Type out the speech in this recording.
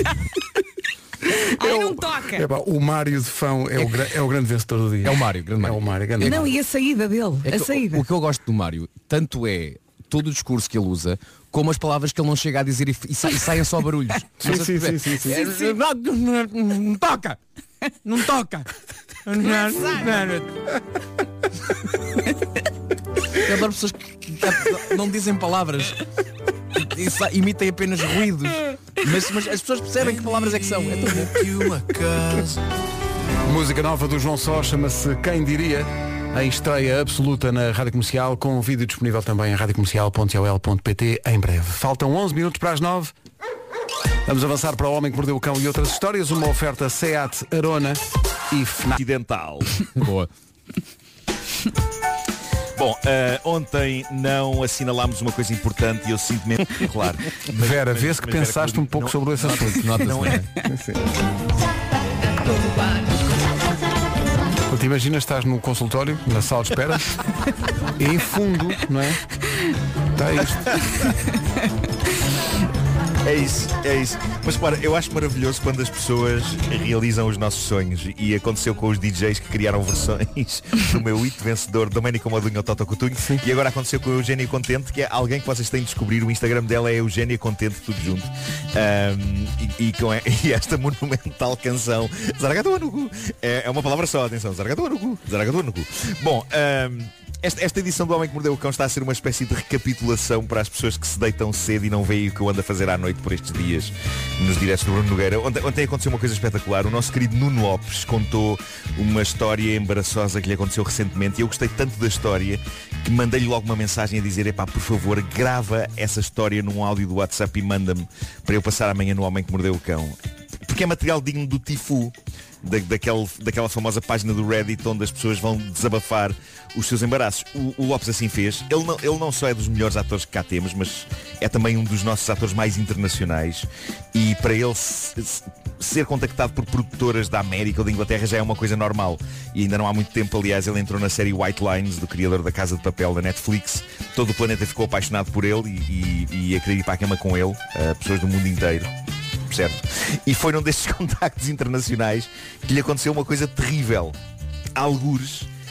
Ai, não toca. Epá, o Mário de Fão é o, gra- é o grande vencedor do dia. É o Mário, grande Mário. É o Mário, grande Não, e a saída dele? É a que o- saída. O, que eu gosto do Mário, tanto é todo o discurso que ele usa, como as palavras que ele não chega a dizer e, f- e sa- e saem só barulhos. Sim, Não sei se sim, percebe. sim, sim, sim. É- Sim, sim. Não, não, não, não toca! Não toca! Não, é não, não. Eu adoro pessoas que, que- que não dizem palavras e sa- imitem apenas ruídos. Mas, mas as pessoas percebem que palavras é que são. É tão bom. Música nova do João Só chama-se Quem Diria, em estreia absoluta na Rádio Comercial, com um vídeo disponível também em radiocomercial.ol.pt em breve. Faltam 11 minutos para as 9. Vamos avançar para O Homem que Mordeu o Cão e outras histórias, uma oferta SEAT, Arona e FNAC. Acidental. Boa. Bom, eh, ontem não assinalámos uma coisa importante e eu sinto-me... Claro. Vera, vê-se que pensaste um pouco sobre esse assunto. Nota não é. Portanto, imagina estás num consultório, na sala de espera, e em fundo, não é? Está isto. É isso, é isso. Mas para, eu acho maravilhoso quando as pessoas realizam os nossos sonhos e aconteceu com os DJs que criaram versões do meu hit vencedor Domênico Modunho Toto Coutinho e agora aconteceu com a Eugénia Contente, que é alguém que vocês têm de descobrir, o Instagram dela é Eugénia Contente, tudo junto. Ahm, e, e com a- e esta monumental canção Zaragatua no cu. É, é uma palavra só, atenção, Zaragatua no cu, Zaragatua no cu. Bom, ahm, esta, esta edição do Homem que Mordeu o Cão está a ser uma espécie de recapitulação para as pessoas que se deitam cedo e não veem o que eu ando a fazer à noite por estes dias nos diretos do Bruno Nogueira. Ontem, ontem aconteceu uma coisa espetacular. O nosso querido Nuno Lopes contou uma história embaraçosa que lhe aconteceu recentemente e eu gostei tanto da história que mandei-lhe logo uma mensagem a dizer epá, por favor, grava essa história num áudio do WhatsApp e manda-me para eu passar amanhã no Homem que Mordeu o Cão porque é material digno do Tifu, da, daquele, daquela famosa página do Reddit onde as pessoas vão desabafar os seus embaraços. O, o Lopes assim fez. Ele não, ele não só é dos melhores atores que cá temos, mas é também um dos nossos atores mais internacionais. E para ele se- se- ser contactado por produtoras da América ou da Inglaterra já é uma coisa normal. E ainda não há muito tempo, aliás, ele entrou na série White Lines, do criador da Casa de Papel da Netflix. Todo o planeta ficou apaixonado por ele e, e, e a querer ir para a cama com ele, ah, pessoas do mundo inteiro certo? E foi num destes contactos internacionais que lhe aconteceu uma coisa terrível. Algures